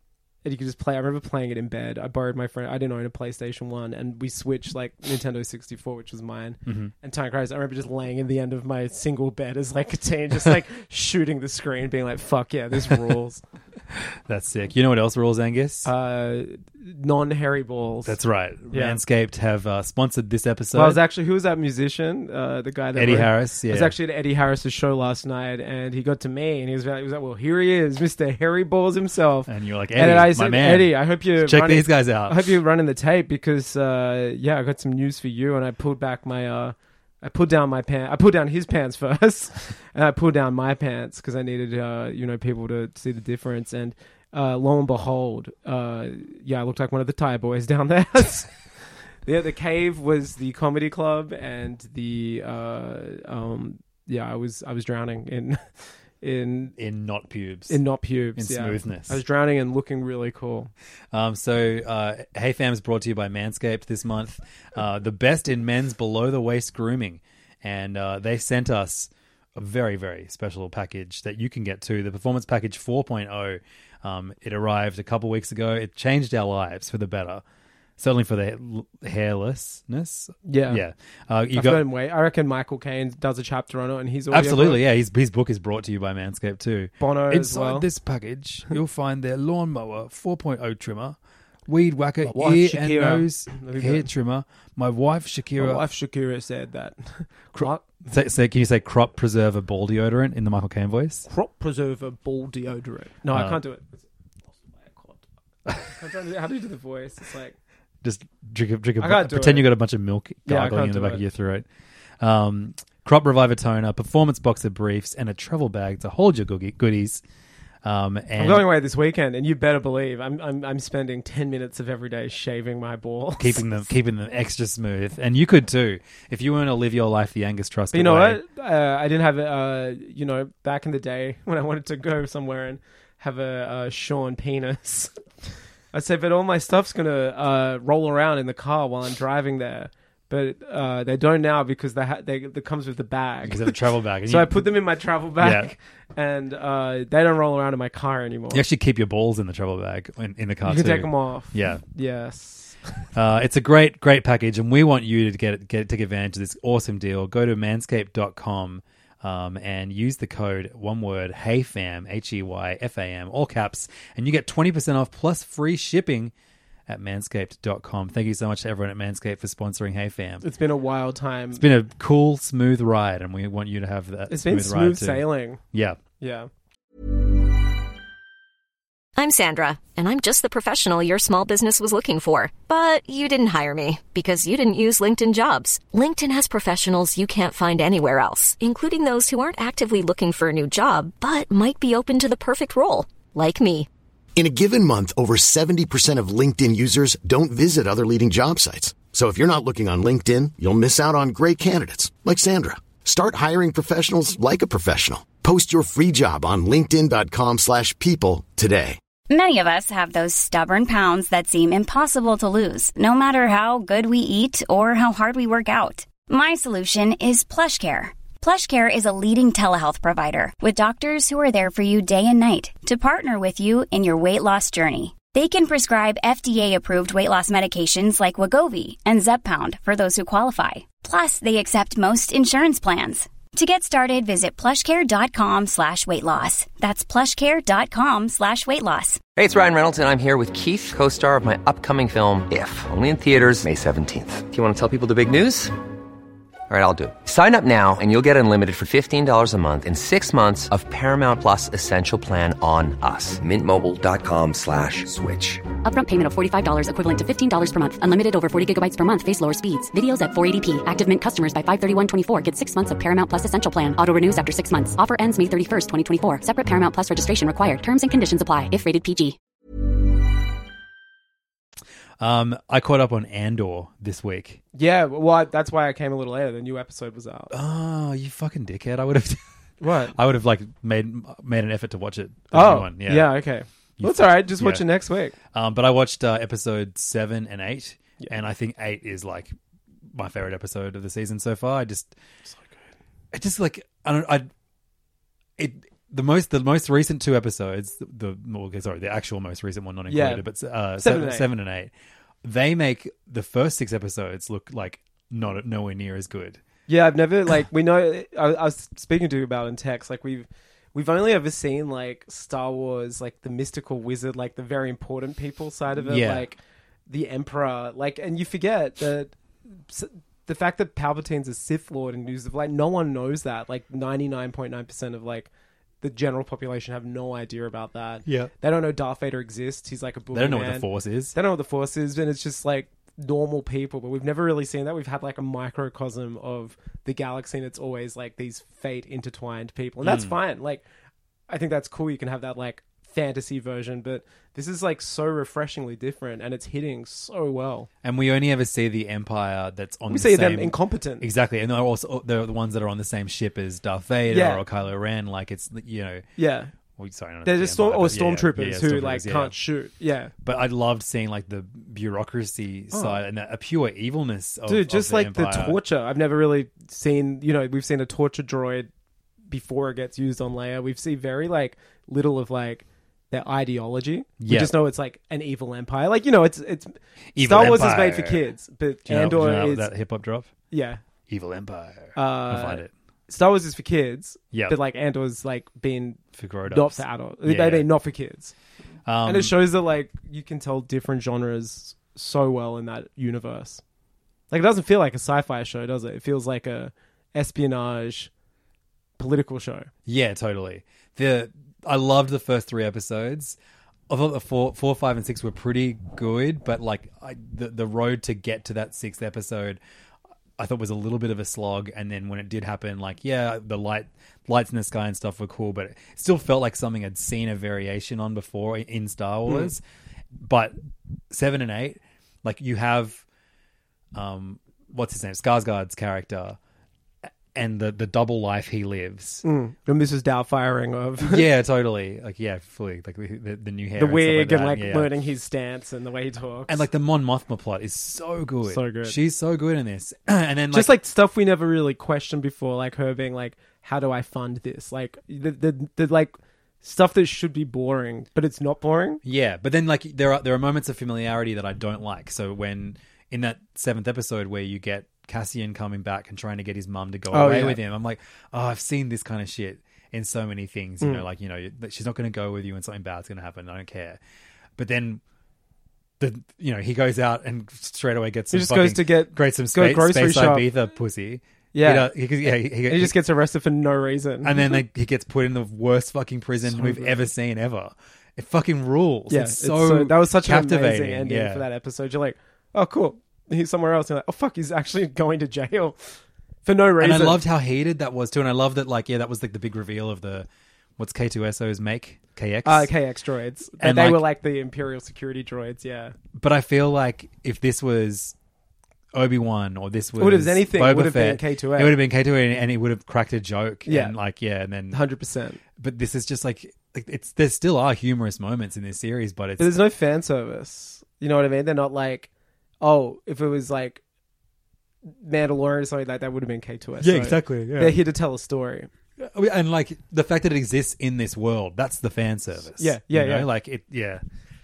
And you could just play. I remember playing it in bed. I borrowed my friend. I didn't own a PlayStation One, and we switched like Nintendo sixty four, which was mine, Mm-hmm. and Time Crisis. I remember just laying in the end of my single bed as like a teen, just like shooting the screen, being like, "Fuck yeah, this rules." That's sick. You know what else rules, Angus? uh, non hairy balls. That's right. Yeah. Manscaped have uh, sponsored this episode. Well, I was actually who was that musician? Uh, the guy that Eddie wrote- Harris. Yeah. I was actually at Eddie Harris's show last night, and he got to me, and he was like, he was like "Well, here he is, Mister Harry Balls himself." And you're like, And Uh, Eddie, I my said, man. Eddie, I hope you Check these guys out. I hope you're running the tape because, uh, yeah, I got some news for you. And I pulled back my, uh, I pulled down my pants. I pulled down his pants first, and I pulled down my pants because I needed, uh, you know, people to see the difference. And uh, lo and behold, uh, yeah, I looked like one of the Thai boys down there. yeah, the cave was the comedy club, and the, uh, um, yeah, I was I was drowning in, in. in not pubes. In not pubes, In yeah. smoothness. I was drowning and looking really cool. Um, so, uh, Hey Fam is brought to you by Manscaped this month, uh, the best in men's below the waist grooming. And uh, they sent us a very, very special package that you can get too the Performance Package 4.0. Um, it arrived a couple weeks ago. It changed our lives for the better, certainly for the ha- hairlessness. Yeah. Yeah. Uh, you I've got. gotten way. I reckon Michael Caine does a chapter on it, and he's Absolutely, yeah. His, his book is brought to you by Manscaped too. Bono as Inside well. this package, you'll find their lawnmower 4.0 trimmer, weed whacker, wife, ear and Shakira. nose There we hair go. trimmer. My wife Shakira. My wife Shakira said that crop, Say, say, can you say crop preserver ball deodorant in the Michael Caine voice? crop preserver ball deodorant. No, I can't do it. I don't know- How do you do the voice? It's like Just drink a drink a I can't do pretend it. you got a bunch of milk Yeah, I gargling can't in the do back it. of your throat. Um, crop reviver toner, performance boxer briefs, and a travel bag to hold your googie- goodies. Um, and I'm going away this weekend, and you better believe I'm I'm, I'm spending ten minutes of every day shaving my ball. keeping them keeping them extra smooth. And you could too if you want to live your life the Angus Trust. But you know way. what? Uh, I didn't have uh you know back in the day when I wanted to go somewhere and have a, uh Sean penis. I said, but all my stuff's gonna uh, roll around in the car while I'm driving there. But uh, they don't now because they ha- they that comes with the bag. Because of the travel bag. And so you, I put them in my travel bag, and uh, they don't roll around in my car anymore. you actually keep your balls in the travel bag in, in the car you can too. take them off. Yeah. Yes. Uh, it's a great, great package, and we want you to get it, get take advantage of this awesome deal. Go to manscaped.com um, and use the code one word HeyFam H E Y F A M all caps, and you get twenty percent off plus free shipping at manscaped.com. Thank you so much to everyone at Manscaped for sponsoring HeyFam. It's been a wild time. It's been a cool, smooth ride, and we want you to have that. it's been ride smooth too. sailing. Yeah. Yeah. I'm Sandra, and I'm just the professional your small business was looking for. But you didn't hire me because you didn't use LinkedIn jobs. LinkedIn has professionals you can't find anywhere else, including those who aren't actively looking for a new job but might be open to the perfect role, like me. In a given month, over 70% of LinkedIn users don't visit other leading job sites. So if you're not looking on LinkedIn, you'll miss out on great candidates like Sandra. Start hiring professionals like a professional. Post your free job on linkedin.com/people slash people today. Many of us have those stubborn pounds that seem impossible to lose, no matter how good we eat or how hard we work out. My solution is PlushCare. PlushCare is a leading telehealth provider with doctors who are there for you day and night to partner with you in your weight loss journey. They can prescribe FDA-approved weight loss medications like Wagovi and Zepbound for those who qualify. Plus, they accept most insurance plans. To get started, visit plushcare.com slash weight loss. That's plushcare.com slash weight loss. Hey, it's Ryan Reynolds, and I'm here with Keith, co star of my upcoming film, If, only in theaters, May 17th. Do you want to tell people the big news? All right, I'll do. it. Sign up now and you'll get unlimited for $15 a month and six months of Paramount Plus Essential Plan on us. Mintmobile.com slash switch. Upfront payment of $45 equivalent to $15 per month. Unlimited over 40 gigabytes per month. Face lower speeds. Videos at 480p. Active Mint customers by 531.24 get six months of Paramount Plus Essential Plan. Auto renews after six months. Offer ends May 31st, 2024. Separate Paramount Plus registration required. Terms and conditions apply if rated PG. Um, I caught up on Andor this week. Yeah, well, I, that's why I came a little later. The new episode was out. Oh, you fucking dickhead! I would have, What? I would have like made made an effort to watch it. the new Oh, one. yeah. okay. Well, it's all right. Just watch yeah. it next week. Um, but I watched uh, episode seven and eight, and I think eight is like my favorite episode of the season so far. I just so good. It just like I don't I it the most the most recent two episodes the, the okay, sorry the actual most recent one not Yeah. included but Seven uh, seven, and eight. seven and eight they make the first six episodes look like not nowhere near as good. Yeah, I've never like we know. I, I was speaking to you about in text. Like we've we've only ever seen like Star Wars, like the mystical wizard, like the very important people side of it, Yeah. like the Emperor, like, and you forget that s- the fact that Palpatine's a Sith Lord and news of like no one knows that. Like ninety nine point nine percent of like. The general population have no idea about that. Yeah. they don't know Darth Vader exists. He's like a boogeyman. They don't know what the force is. They don't know what the force is, and it's just like normal people. But we've never really seen that. We've had like a microcosm of the galaxy, and it's always like these fate intertwined people, and that's Hmm. fine. Like, I think that's cool. You can have that like fantasy version, but this is like so refreshingly different, and it's hitting so well. And we only ever see the Empire that's on. We the see them Mm, same- incompetent. Exactly, and they're also they're the ones that are on the same ship as Darth Vader Yeah. or Kylo Ren. Like it's you know, Yeah, well, sorry, not they're the just storm Empire, or but yeah, yeah, stormtroopers yeah, who stormtroopers, like yeah. can't shoot. Yeah, But I loved seeing like the bureaucracy side and the a pure evilness of Oh. dude of just like the Empire. torture i've never really seen you know we've seen a torture droid before it gets used on leia we've seen very like little of like their ideology we Yeah. just know it's like an evil empire like you know it's it's Evil star wars is made for empire. kids but Do you know- andor do you know is that hip hop drop. yeah Evil Empire. Uh, I'll find it star wars is for kids Yeah. but like andor's like been for grown not ups. for adults Yeah, they yeah. mean not for kids Um, and it shows that like you can tell different genres so well in that universe. Like it doesn't feel like a sci-fi show, does it? It feels like a espionage political show. Yeah, totally. The I loved the first three episodes. I thought the four, four, five, and six were pretty good, but like I, the the road to get to that sixth episode, I thought was a little bit of a slog. And then when it did happen, like yeah, the light lights in the sky and stuff were cool, but it still felt like something I'd seen a variation on before in Star Wars. But seven and eight, like you have, um, what's his name, Skarsgård's character, and the the double life he lives The Mrs. Doubtfiring of yeah, totally. Like, yeah, fully. Like the, the, the new hair, the and stuff wig and that. like Yeah. learning his stance and the way he talks. and like the Mon Mothma plot is so good. So good. She's so good in this. and then like, just like stuff we never really questioned before, like her being like, "How do I fund this?" Like the the, the like stuff that should be boring, but it's not boring. yeah, but then like there are there are moments of familiarity that I don't like. So when in that seventh episode where you get Cassian coming back and trying to get his mum to go Oh, away yeah. with him, I'm like, oh, I've seen this kind of shit in so many things. Mm. You know, like you know that she's not going to go with you and something bad's going to happen. I don't care. But then. The, you know he goes out and straight away gets He some just goes fucking- to get- great some go space, grocery space shop. Ibiza pussy Yeah. He does- he, yeah, he, he- He just gets arrested for no reason. and then like, he gets put in the worst fucking prison we've ever seen ever. It fucking rules. Yeah, it's it's so, that was such an captivating. amazing ending yeah. for that episode. You're like, oh cool, he's somewhere else. You're like, oh fuck, he's actually going to jail for no reason. And I loved how heated that was too. And I loved that like yeah, that was like the big reveal of the what's K2SO's make KX. uh, KX droids, and And, they like- were like the Imperial security droids. Yeah, But I feel like if this was Obi Wan or this was Would have been anything. It Boba would have been Fett, K2A. It would have been K two A, and, and it would have cracked a joke. Yeah. and like yeah, and then Hundred percent. but this is just like like it's there still are humorous moments in this series, but But it's there's no fan service. You know what I mean? They're not like, oh, if it was like Mandalorian or something like that, would have been K2S. So They're here to tell a story. Oh, and like the fact that it exists in this world that's the fan service. Yeah, yeah, you know? yeah. Like it, yeah.